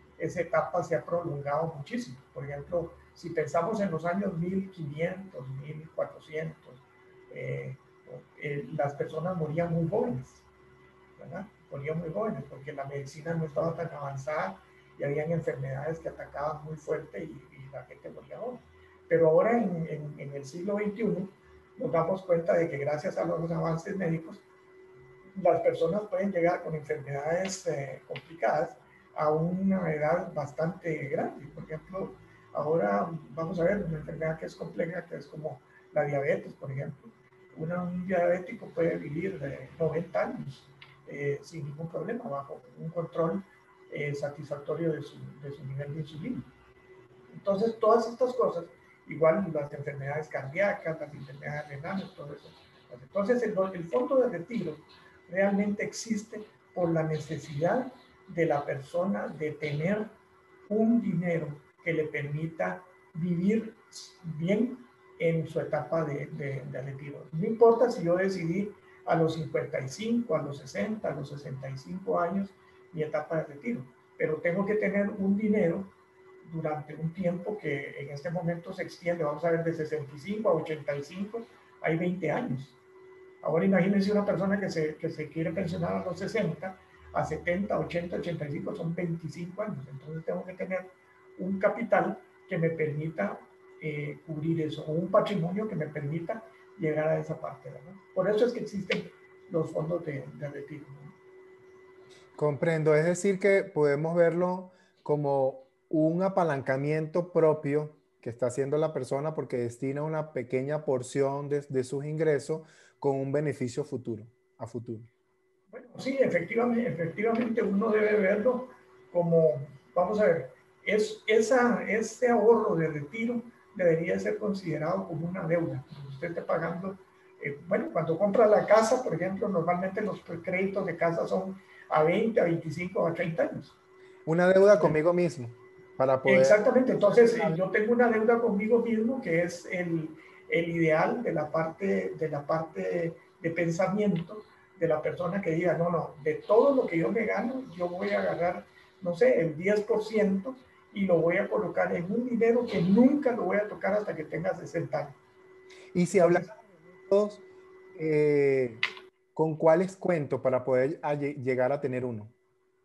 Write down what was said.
esa etapa se ha prolongado muchísimo. Por ejemplo, si pensamos en los años 1500, 1400, eh, eh, las personas morían muy jóvenes, ¿verdad? Morían muy jóvenes porque la medicina no estaba tan avanzada y habían enfermedades que atacaban muy fuerte y, la gente moría joven. Pero ahora en, en, el siglo XXI nos damos cuenta de que gracias a los avances médicos, las personas pueden llegar con enfermedades eh, complicadas a una edad bastante grande. Por ejemplo, ahora vamos a ver una enfermedad que es compleja, que es como la diabetes, por ejemplo. un diabético puede vivir de 90 años eh, sin ningún problema, bajo un control eh, satisfactorio de su, de su nivel de insulina. Entonces, todas estas cosas, igual las enfermedades cardíacas, las enfermedades renales, todo eso. Entonces, el, el fondo de retiro realmente existe por la necesidad de la persona de tener un dinero que le permita vivir bien en su etapa de, de, retiro. No importa si yo decidí a los 55, a los 60, a los 65 años mi etapa de retiro, pero tengo que tener un dinero durante un tiempo que en este momento se extiende, vamos a ver, de 65 a 85, hay 20 años. Ahora imagínense una persona que se, que se quiere pensionar a los 60, a 70, 80, 85, son 25 años. Entonces tengo que tener un capital que me permita eh, cubrir eso, o un patrimonio que me permita llegar a esa parte. ¿verdad? Por eso es que existen los fondos de, retiro. Comprendo, es decir, que podemos verlo como un apalancamiento propio que está haciendo la persona porque destina una pequeña porción de, de sus ingresos con un beneficio futuro, a futuro. Bueno, sí, efectivamente, efectivamente uno debe verlo como, vamos a ver, es, esa, ese ahorro de retiro debería ser considerado como una deuda. Usted está pagando, eh, bueno, cuando compra la casa, por ejemplo, normalmente los créditos de casa son a 20, a 25, a 30 años. Una deuda conmigo mismo. Para poder... Exactamente, entonces yo tengo una deuda conmigo mismo que es el, el ideal de la parte de la parte de pensamiento de la persona que diga, no, no, de todo lo que yo me gano, yo voy a agarrar, no sé, el 10% y lo voy a colocar en un dinero que nunca lo voy a tocar hasta que tenga 60 años. Y si hablas eh, ¿con cuáles cuento para poder llegar a tener uno?